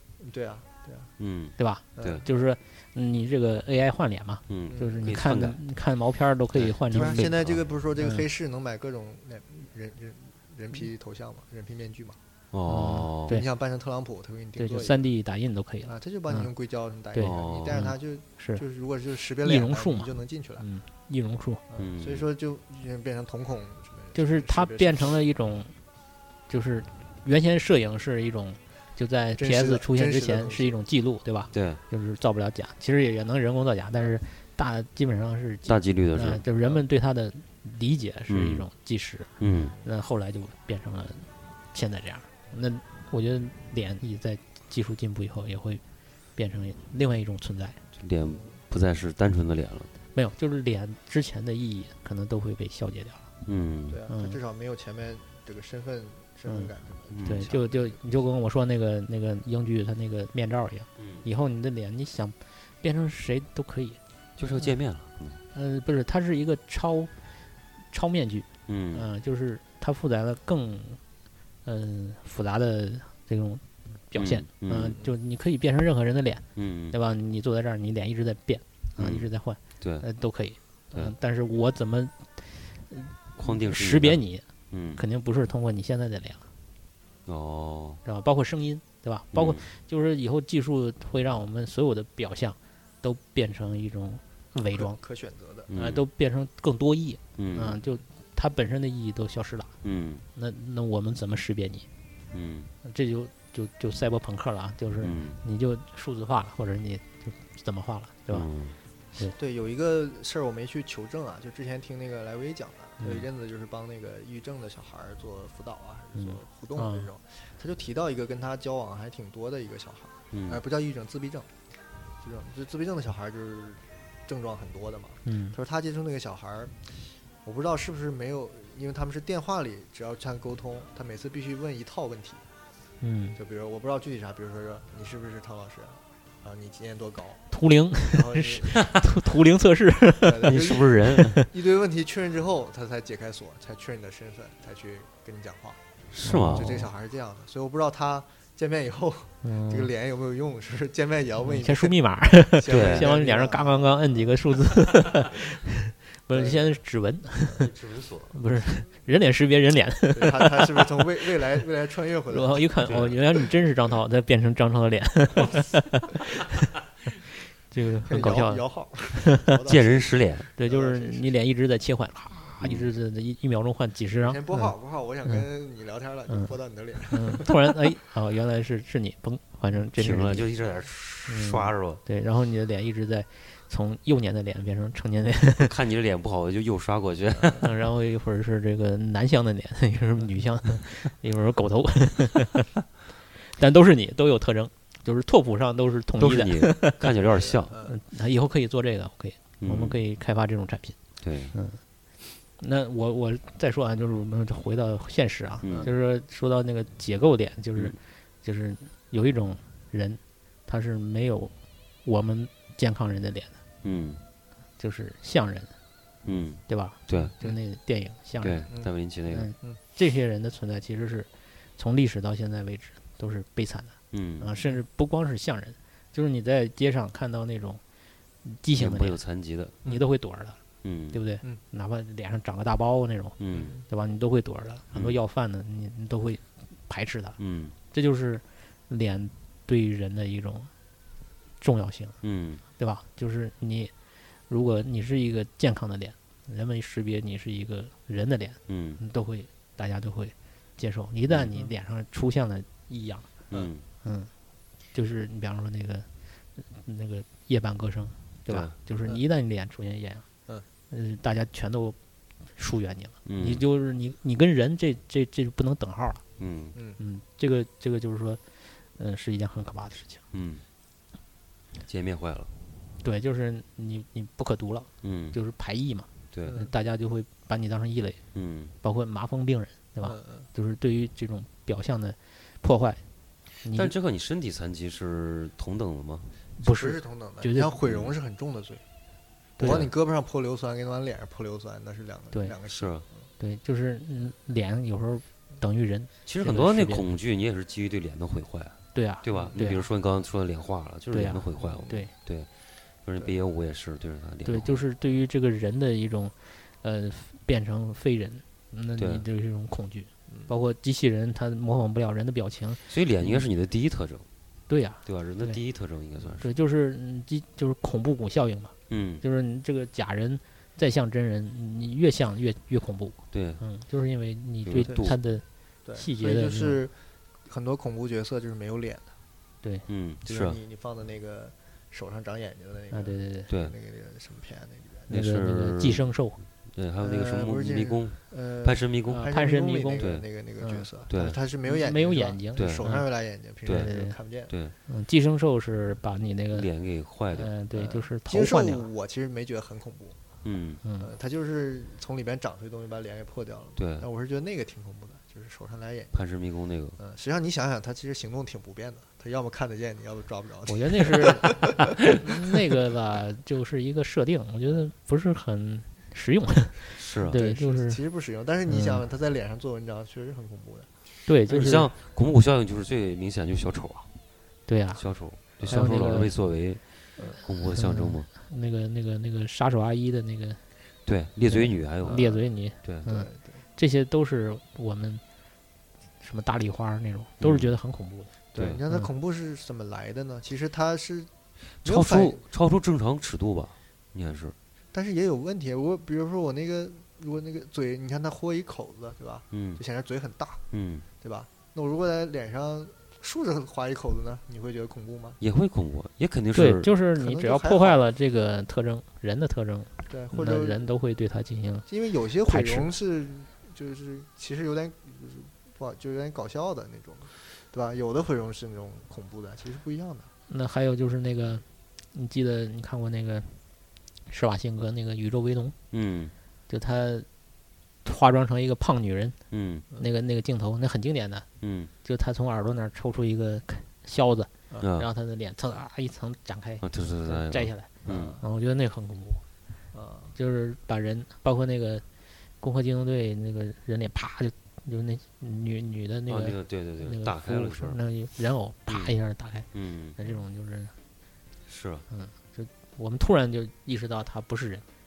对啊，嗯对吧？嗯对就是说你这个 AI 换脸嘛，嗯，就是可你以看篡改你看毛片儿都可以对换成不就是那现个在这个不是说这个嗯黑市能买各种脸人人人皮头像嘛，人皮面具嘛？哦，嗯对你想扮成特朗普，他会给你定对，就做一3 D 打印都可以了，个啊，他就帮你嗯用硅胶什么打印对上，你戴上它就。是就是如果就是识别易脸容的术你嘛就能进去了。啊嗯，易容术。嗯所以说就也变成瞳孔什么的，就是它识别变成了一种，就是原先摄影是一种，就在真实 PS 的出现真之实的前东西是一种记录，对吧？对，就是造不了假，其实也也能人工造假，但是大基本上是记，大几率的呃，是，就是人们对它的理解是一嗯种纪实，嗯，那后来就变成了现在这样。那我觉得脸也在技术进步以后也会变成另外一种存在，脸不再是单纯的脸了，没有，就是脸之前的意义可能都会被消解掉了。嗯，对啊，嗯它至少没有前面这个身份身份感什么嗯对，就就你就跟我说那个那个英剧它那个面罩一样，嗯以后你的脸你想变成谁都可以。就是个界面了，呃，不是，它是一个超超面具，嗯嗯嗯、就是它负载了更嗯、复杂的这种表现，嗯呃嗯就你可以变成任何人的脸，嗯，对吧？你坐在这儿，你脸一直在变，啊、嗯一直在换，对，呃，都可以。对嗯但是我怎么框定是识别你你，的，嗯，肯定不是通过你现在的脸了，哦，知道吧？包括声音，对吧？包括就是以后技术会让我们所有的表象都变成一种伪装，可可选择的。嗯啊、都变成更多义，嗯啊就它本身的意义都消失了。嗯那那我们怎么识别你？嗯这就就就赛博朋克了啊，就是嗯，你就数字化了，或者你就怎么化了，对吧？嗯？对，有一个事儿我没去求证啊，就之前听那个莱维讲的，有一嗯阵子就是帮那个抑郁症的小孩儿做辅导啊，还是做嗯互动啊啊这种，他就提到一个跟他交往还挺多的一个小孩儿，哎，嗯不叫抑郁症，自闭症，这种就自闭症的小孩儿就是症状很多的嘛。嗯他说他接触那个小孩儿，我不知道是不是没有，因为他们是电话里只要这样沟通，他每次必须问一套问题，嗯，就比如我不知道具体啥，比如说说你是不是唐老师，然后你今年多高，图灵然后你图图灵测试，对对嗯你就是不是人？ 一堆问题确认之后，他才解开锁，才确认你的身份，才去跟你讲话。是哦吗就？这个小孩是这样的，所以我不知道他见面以后 这个嗯，脸有没有用，是不是见面也要问 一先输密码，遍，啊先对问先往脸上嘎嘎嘎摁几个数字， 不是对先指纹，指纹锁， 不是人脸识别人脸，对他他是不是从未未来未来穿越回然来？后一看，哦，原来你真是张涛，再变成张涛的 脸，这个很搞笑摇的。摇号， 摇到见人识脸，对，就是是是你脸一直在切换，咔，一直在在一一秒钟换几十张。嗯先拨号拨号，我想跟你聊天了，嗯就拨到你的脸。嗯，嗯，突然哎，哦，原来是是你，嘣，换成这是停了你就一直在那儿嗯刷是吧？ 对，然后你的脸一直在从幼年的脸变成成年脸， 看你的脸不好，我就又刷过去。嗯然后一会儿是这个男相的脸，一会儿是女相， 一会儿是狗头， 但都是你，都有特征，就是拓扑上 都是统都是一的。你， 看起来有点像。嗯，嗯，以后可以做这个，可以， 我们可以以开发这种产品。对，那我我再说啊，就是我们回到现实啊，嗯就是说说到那个解构点，就是、嗯就是有一种人，他是没有我们健康人的脸的，嗯就是像人，嗯，对吧？对就那个电影像人，对，戴维林奇那个，嗯，这些人的存在其实是从历史到现在为止都是悲惨的嗯，啊，甚至不光是像人，就是你在街上看到那种畸形的没脸有，残疾的，你都会躲着他，嗯对不对？嗯哪怕脸上长个大包那种。嗯对吧？你都会躲着他，很多嗯要饭的你你都会排斥他，嗯这就是脸对人的一种重要性，嗯对吧？就是你如果你是一个健康的脸，人们识别你是一个人的脸，嗯你都会大家都会接受。一旦你嗯脸上出现了异样，嗯，嗯，就是你比方说那个那个夜半歌声，对吧？就是嗯你一旦你脸出现异样，嗯呃，大家全都疏远你了。嗯你就是你，你跟人这这这就不能等号了。嗯嗯，这个这个就是说，嗯、是一件很可怕的事情。嗯，界面坏了，对，就是你你不可读了，嗯，就是呃排异嘛，对，嗯大家就会把你当成异类，嗯包括麻风病人，对吧？嗯嗯就是对于这种表象的破坏，你但这和你身体残疾是同等的吗？不是是同等的，绝对你像毁容是很重的罪。我对往你胳膊上泼硫酸，给你往脸上泼硫酸，那是两个对两个是事。啊，对，就是嗯脸有时候等于人，其实这很个多识那别恐惧，你也是基于对脸的毁坏，对啊，对吧？你对比啊如说你刚刚说的脸化了，就是对脸啊的毁坏嘛，对对，就是对 B 1五也是对着哦他脸的毁对，坏，就是对于这个人的一种，呃，变成非人，那对你就是一种恐惧。包括机器人，它模仿不了人的表情。所以脸应该是你的第一特征，对啊呀、对吧？人的对第一特征应该算是，对，就是嗯机就是恐怖谷效应嘛，嗯，就是你这个假人再像真人，你越像越越恐怖。对，嗯，就是因为你有对个度它的对，细节所以的就那是很多恐怖角色就是没有脸的，嗯，就是是啊，你你放的那个手上长眼睛的那个，啊，对对对，对那，个那个什么片那里边，那那个那个是寄生兽，对，还有那个什呃么不是迷这个宫，呃，潘神迷宫，啊潘潘神神迷宫里宫那个那个那个角嗯色，对他他是没有眼睛，没有是吧眼睛他对手上有俩眼睛，平时对就看不见。对，嗯，寄生兽是把你那个，脸给坏掉，嗯，对，呃就是头金兽换掉了，我其实没觉得很恐怖，嗯，嗯，呃，他就是从里边长出一东西把脸给破掉了嘛。对，但我是觉得那个挺恐怖的，就是手上俩眼睛。潘神迷宫那个，嗯，实际上你想想，他其实行动挺不便的，他要么看得见你，要么抓不着我你。觉得那是 那个吧，就是一个设定，我觉得不是很实用。 是啊，对，就是其实不实用，但是你嗯想想，他在脸上做文章，确实很恐怖的。对，就哎你是像恐怖谷效应就是最明显就是小丑啊，对呀，小丑，就还小有丑那老是个被作为恐怖的象征嘛，那个那个那个杀手阿姨的那个对，裂嘴女还有嗯咧嘴你，对，对嗯，对这些都是我们什么大丽花那种，都是觉得很恐怖的。对你看他嗯恐怖是怎么来的呢？其实他是没有超反出超出正常尺度吧，应该是，但是也有问题。我比如说我那个，如果那个嘴，你看他豁一口子，对吧？嗯就显得嘴很大，嗯，对吧？那我如果在脸上竖着划一口子呢，你会觉得恐怖吗？也会恐怖，也肯定对，是，嗯就是可你能只就要还破坏好了这个特征，人的特征，对，或那者人都会对它进行。因为有些毁排斥容是就是其实有点就是不好，就有点搞笑的那种，对吧？有的毁容是那种恐怖的，其实不一样的。那还有就是那个，你记得你看过那个施瓦辛格那个《宇宙维龙》，嗯就他化妆成一个胖女人，嗯那个那个镜头那很经典的，嗯就他从耳朵那儿抽出一个削子，然啊后他的脸蹭啊一层展开啊，对对对，摘下来，嗯啊，我觉得那个很恐怖，啊，就是把人包括那个《攻壳机动队》那个人脸啪就就那女女的那啊个、那个对对那对，个打开服务了是是那个人偶啪一下打开，嗯那这种就是是啊我们突然就意识到他不是人，